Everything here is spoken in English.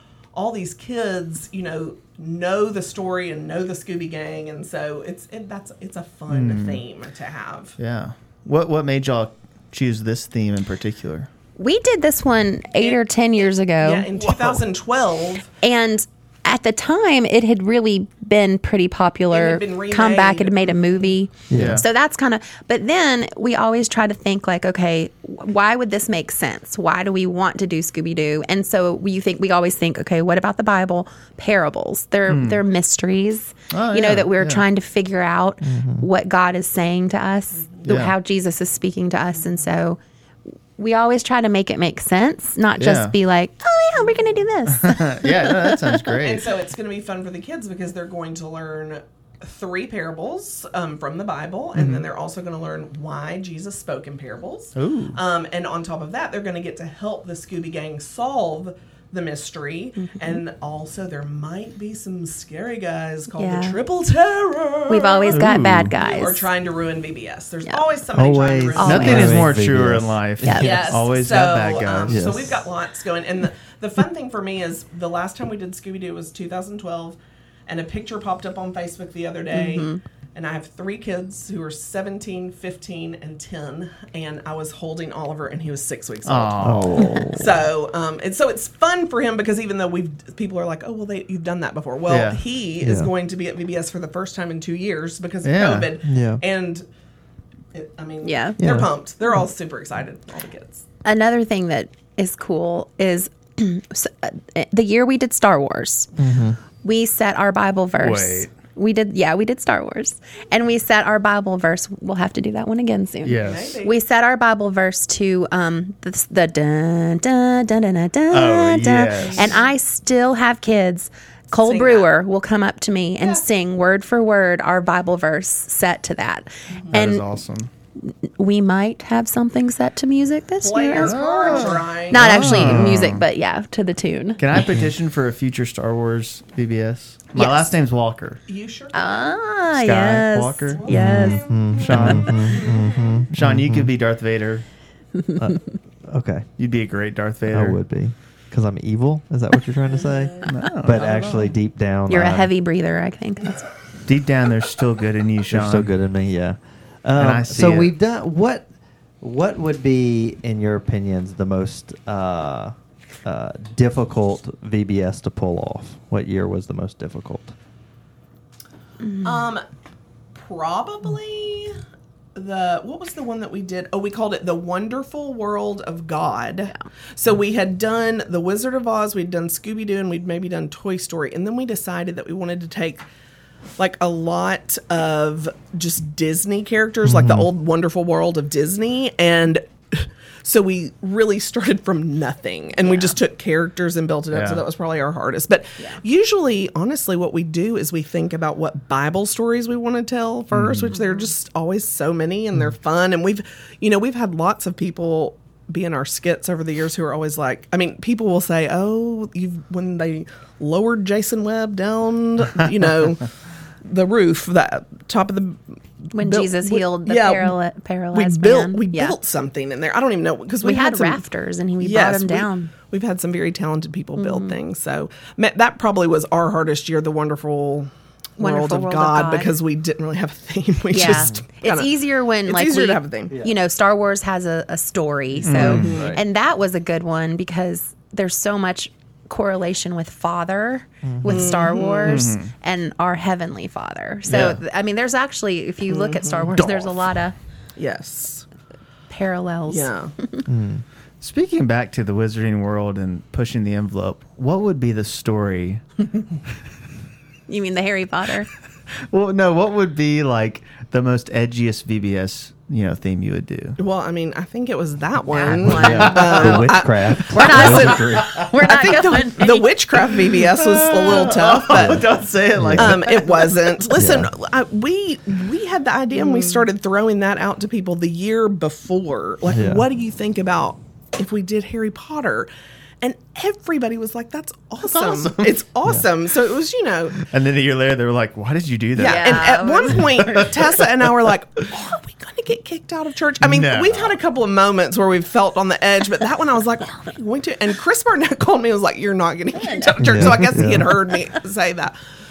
all these kids, you know, know the story and know the Scooby Gang, and so it's it, that's it's a fun theme to have. Yeah. What What made y'all choose this theme in particular? we did this one eight or ten years ago Yeah, in 2012, And at the time, it had really been pretty It popular. had been Come back, it remade. had made a movie. Yeah. So that's kind of, but then we always try to think, like, okay, w- why would this make sense? Why do we want to do Scooby Doo? And so we think, we always think, okay, what about the Bible? Parables. They're, they're mysteries, Hmm. Oh, you know, yeah, that we're yeah. Mm-hmm. trying to figure out what God is saying to us, th- Yeah. how Jesus is speaking to us. And so we always try to make it make sense, not just Yeah. be like, oh, yeah, we're going to do this. Uh, yeah, no, that sounds And great. so it's going to be fun for the kids because they're going to learn three parables um, from the Bible, and Mm-hmm. then they're also going to learn why Jesus spoke in parables. Ooh. Um, and on top of that, they're going to get to help the Scooby Gang solve the mystery, Mm-hmm. and also there might be some scary guys called the Yeah. Triple Terror. We've always got Ooh. bad or guys. trying to ruin VBS. There's Yeah. always somebody trying to ruin Always. Nothing Nothing is Always more VBS. truer in life. Yeah. Yes. Always so, got bad guys. um, So Yes. we've got lots going. And the, the fun thing for me is the last time we did Scooby Doo was 2012, and a picture popped up on Facebook the other day And I have three kids who are 17, 15, and 10. And I was holding Oliver, and he was six weeks old. Oh. So, um, and so it's fun for him because even though we've people are like, oh well, they you've done that before. Well, Yeah. he is Yeah. going to be at VBS for the first time in two years because of Yeah. COVID. Yeah. and it, I mean, Yeah. they're Yeah. pumped. They're all super excited. All the kids. another thing that is cool is so, uh, the year we did Star Wars, we set our Bible verse. Mm-hmm. Wait. We did, yeah, we did Star Wars, and we set our Bible verse. We'll have to do that one again soon. Yes. Maybe. We set our Bible verse to um, the, the dun, dun, dun, dun, dun, dun, Oh, dun. yes. And I still have kids. Cole Sing that. Brewer will come up to me and sing word for word our Bible verse set to that. That is and awesome. we might have something set to music this year. Players are trying. Not actually music, but yeah, to the tune. Ah. Can I petition for a future Star Wars VBS? My Yes. last name's Walker. you sure? Ah, Skywalker. Mm-hmm. yes. Mm-hmm. Yes. Sean. Sean, you could be Darth Vader. Okay. You'd be a great Darth Vader. I would be. Because I'm evil? Is that what you're trying to say? but actually, deep down. You're a I'm- heavy breather, I think. That's, Deep down, there's still good in you, You're Sean. still good in me, yeah. Um, I see so it. we've done what? What would be, in your opinions, the most uh, uh, difficult VBS to pull off? What year was the most difficult? Um, probably the what was the one that we did? Oh, we called it the Wonderful World of God. So we had done the Wizard of Oz, we'd done Scooby Doo, and we'd maybe done Toy Story, and then we decided that we wanted to take like a lot of just Disney characters, like the old Wonderful World of Disney, and. So we really started from nothing, and we just took characters and built it up. So Yeah. that was probably our hardest. But usually, honestly, what we do is we think about what Bible stories we want to tell 1st which there are Mm-hmm. just always so many and they're fun. And we've, you know, we've had lots of people be in our skits over the years who are always like, I mean, people will say, oh, you've, when they lowered Jason Webb down, you know, the roof, the top of the. when built- Jesus we- healed the yeah, paral- we paralyzed built man. we Yeah. built something in there. I don't even know because We, we, had, some- rafters and we brought them we- down. Mm-hmm. We've had some very talented people build things. So ma- that probably was our hardest year, the wonderful, world, Wonderful of, World of God, God. because we didn't really have a theme. We Yeah. just it's kinda- easier when it's like easier we, to have a Mm-hmm. theme. You know, Star Wars has a, a story. So Right. and that was a good one because there's so much correlation with father Mm-hmm. with Star Wars and our heavenly father. So Yeah. th- I mean there's actually if you look at Star Wars there's a Darth. lot of Yes. parallels. Yeah. Speaking back to the wizarding world and pushing the envelope, what would be the story? You mean the Harry Potter? Well, no, what would be like the most edgiest VBS, you know, theme you would do? Well, I mean, I think it was that one. Um, one. Yeah. the witchcraft. We're not- Wizardry. We're not I think going the, the witchcraft BBS was a little tough, but Don't say it like um, it wasn't. Hmm. Listen, I, we we had the idea and we started throwing that out to people the year before. Like, Yeah. what do you think about if we did Harry Potter? And everybody was like, "That's awesome! It's awesome!" So it was, you know, And then a year later, they were like, why did you do yeah. that? Yeah, and at it one point, Tessa and I were like, "Are we going to get kicked out of church?" I mean, No. we've had a couple of moments where we've felt on the edge, but that one I was like, "Are we going to?" And Chris Barnett called me and was like, "You're not getting kicked out of church." So I Yeah, guess he had yeah. heard me say that.